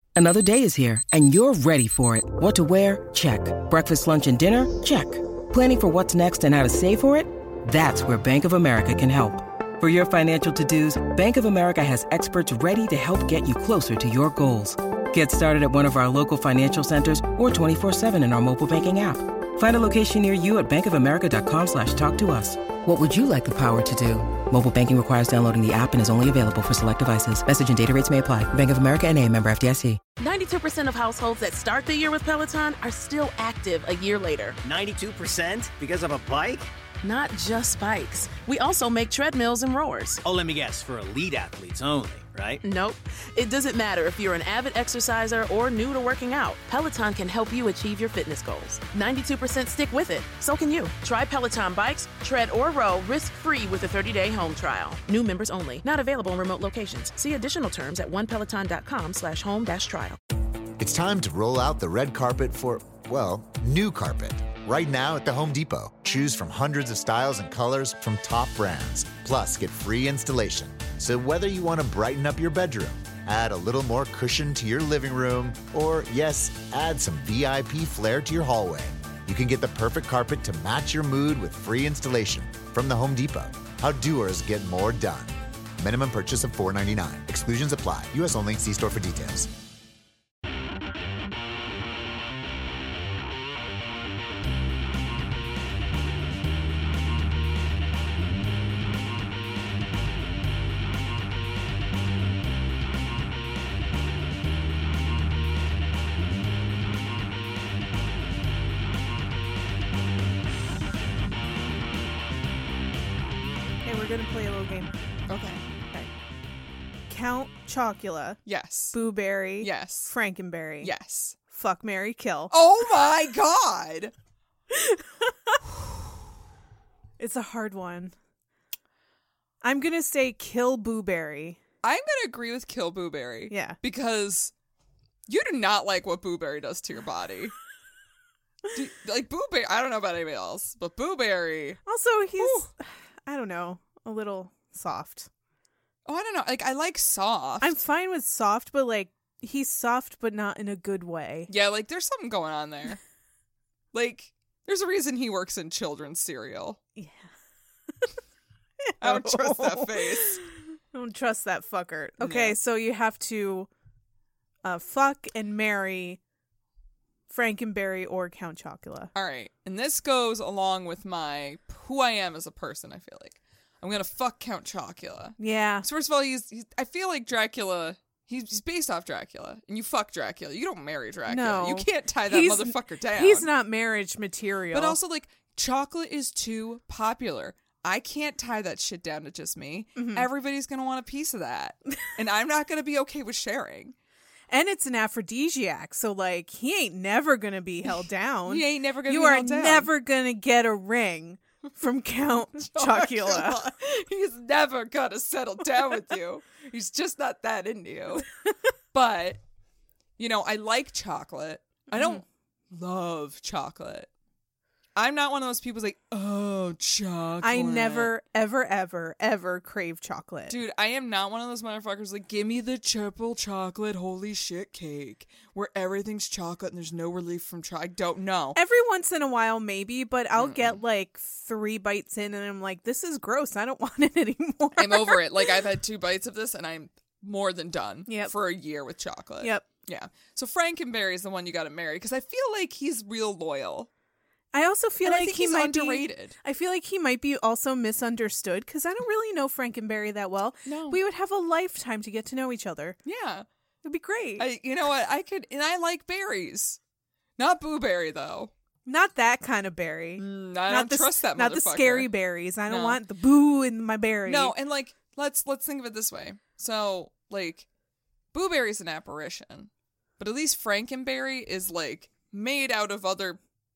Another day is here, and you're ready for it. What to wear? Check. Breakfast, lunch, and dinner? Check. Planning for what's next and how to save for it? That's where Bank of America can help. For your financial to-dos, Bank of America has experts ready to help get you closer to your goals. Get started at one of our local financial centers or 24-7 in our mobile banking app. Find a location near you at bankofamerica.com slash talk to us. What would you like the power to do? Mobile banking requires downloading the app and is only available for select devices. Message and data rates may apply. Bank of America and a member FDIC. 92% of households that start the year with Peloton are still active a year later. 92% because of a bike? Not just bikes. We also make treadmills and rowers. Oh, let me guess, for elite athletes only, right? Nope. It doesn't matter if you're an avid exerciser or new to working out. Peloton can help you achieve your fitness goals. 92% stick with it. So can you. Try Peloton bikes, tread, or row risk-free with a 30-day home trial. New members only. Not available in remote locations. See additional terms at onepeloton.com slash home dash trial. It's time to roll out the red carpet for, well, new carpet. Right now at the Home Depot, choose from hundreds of styles and colors from top brands. Plus, get free installation. So, whether you want to brighten up your bedroom, add a little more cushion to your living room, or yes, add some VIP flair to your hallway, you can get the perfect carpet to match your mood with free installation from the Home Depot. How doers get more done. Minimum purchase of $4.99. Exclusions apply. U.S. only. See store for details. Hey, we're gonna play a little game. Okay. Okay. Count Chocula, Yes. Boo Berry, Yes. Frankenberry, Yes. Fuck Mary Kill. Oh my god. It's a hard one. I'm gonna say kill Boo Berry. I'm gonna agree with Kill Boo Berry. Yeah. Because you do not like what Boo Berry does to your body. Do- like Boo Berry, I don't know about anybody else, but Boo Berry. Also, he's I don't know, a little soft. Oh, I don't know. Like I like soft. I'm fine with soft, but like he's soft, but not in a good way. yeah, like there's something going on there. like there's a reason he works in children's cereal. Yeah. I don't trust that face. I don't trust that fucker. No. Okay, so you have to uh, fuck and marry Frankenberry or Count Chocula. All right, and this goes along with my who I am as a person. I feel like I'm gonna fuck Count Chocula. Yeah. So first of all, he's, he's I feel like Dracula. He's he's based off Dracula, and you fuck Dracula. You don't marry Dracula. No. you can't tie that He's- motherfucker down. He's not marriage material. But also, like chocolate is too popular. I can't tie that shit down to just me. Mm-hmm. Everybody's gonna want a piece of that, and I'm not gonna be okay with sharing. and it's an aphrodisiac, so like he ain't never gonna be held down. He ain't never gonna. you be are held down. never gonna get a ring from Count Oh, Chocula. He's never gonna settle down with you. He's just not that into you. But you know, I like chocolate. I don't Mm-hmm. love chocolate. I'm not one of those people who's like, oh, chocolate. I never, ever, ever, ever crave chocolate. Dude, I am not one of those motherfuckers like, give me the triple chocolate holy shit cake where everything's chocolate and there's no relief from chocolate. I don't know. Every once in a while, maybe, but Mm-hmm. I'll get like three bites in, and I'm like, "This is gross. I don't want it anymore." I'm over it. Like I've had two bites of this and I'm more than done Yep. for a year with chocolate. Yep. Yeah. So Frankenberry is the one you got to marry because I feel like he's real loyal. I also feel And I like think he he's might underrated. be. I feel like he might be also misunderstood because I don't really know Frankenberry that well. No. we would have a lifetime to get to know each other. Yeah. It'd be great. I, you know what? I could, and I like berries. Not blueberry though. Not that kind of berry. Mm, not I don't the, s- trust that. Not the motherfucker. scary berries. I don't No. want the boo in my berry. No, and like let's let's think of it this way. So like, blueberry's an apparition. But at least Frankenberry is like made out of other